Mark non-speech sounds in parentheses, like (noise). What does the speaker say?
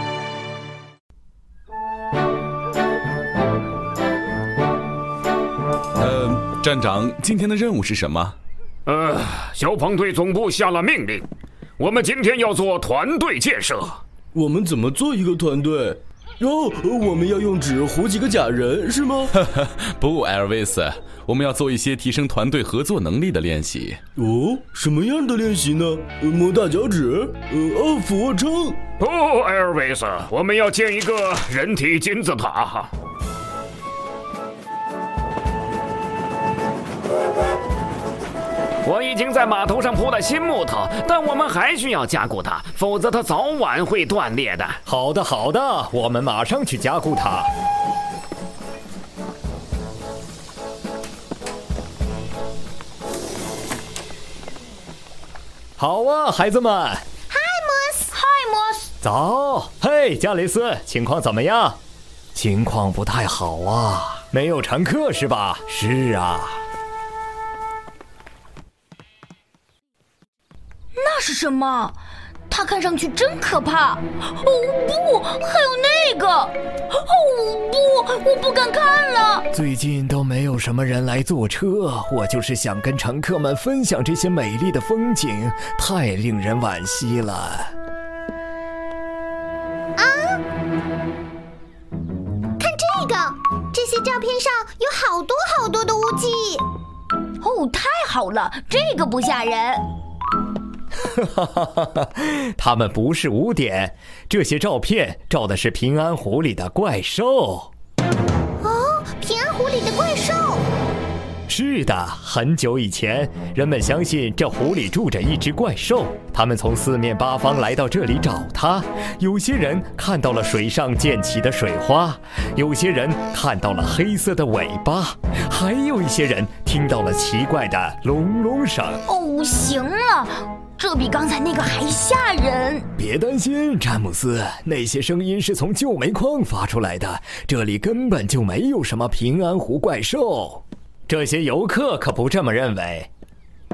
呃，站长，今天的任务是什么？呃，消防队总部下了命令，我们今天要做团队建设。我们怎么做一个团队？哦，我们要用纸糊几个假人是吗？ (laughs) 不，艾尔维斯，我们要做一些提升团队合作能力的练习。哦，什么样的练习呢？呃摸大脚趾，呃，哦，俯卧撑。不、艾尔维斯，哦我们要建一个人体金字塔。我已经在码头上铺了新木头，但我们还需要加固它，否则它早晚会断裂的。好的，好的，我们马上去加固它。好啊，孩子们，嗨，摩斯，早！嘿，加雷斯，情况怎么样？情况不太好啊，没有乘客是吧？是啊，那是什么？它看上去真可怕！哦不，还有那个！哦不，我不敢看了。最近都没有什么人来坐车，我就是想跟乘客们分享这些美丽的风景，太令人惋惜了。这个，这些照片上有好多好多的污迹。哦，太好了，这个不吓人。哈哈哈哈， (laughs) 他们不是污点，这些照片照的是平安湖里的怪兽。哦，平安湖里的怪兽，是的，很久以前，人们相信这湖里住着一只怪兽，他们从四面八方来到这里找它。有些人看到了水上溅起的水花，有些人看到了黑色的尾巴，还有一些人听到了奇怪的隆隆声。哦，行了，这比刚才那个还吓人。别担心，詹姆斯，那些声音是从旧煤矿发出来的，这里根本就没有什么平安湖怪兽。这些游客可不这么认为。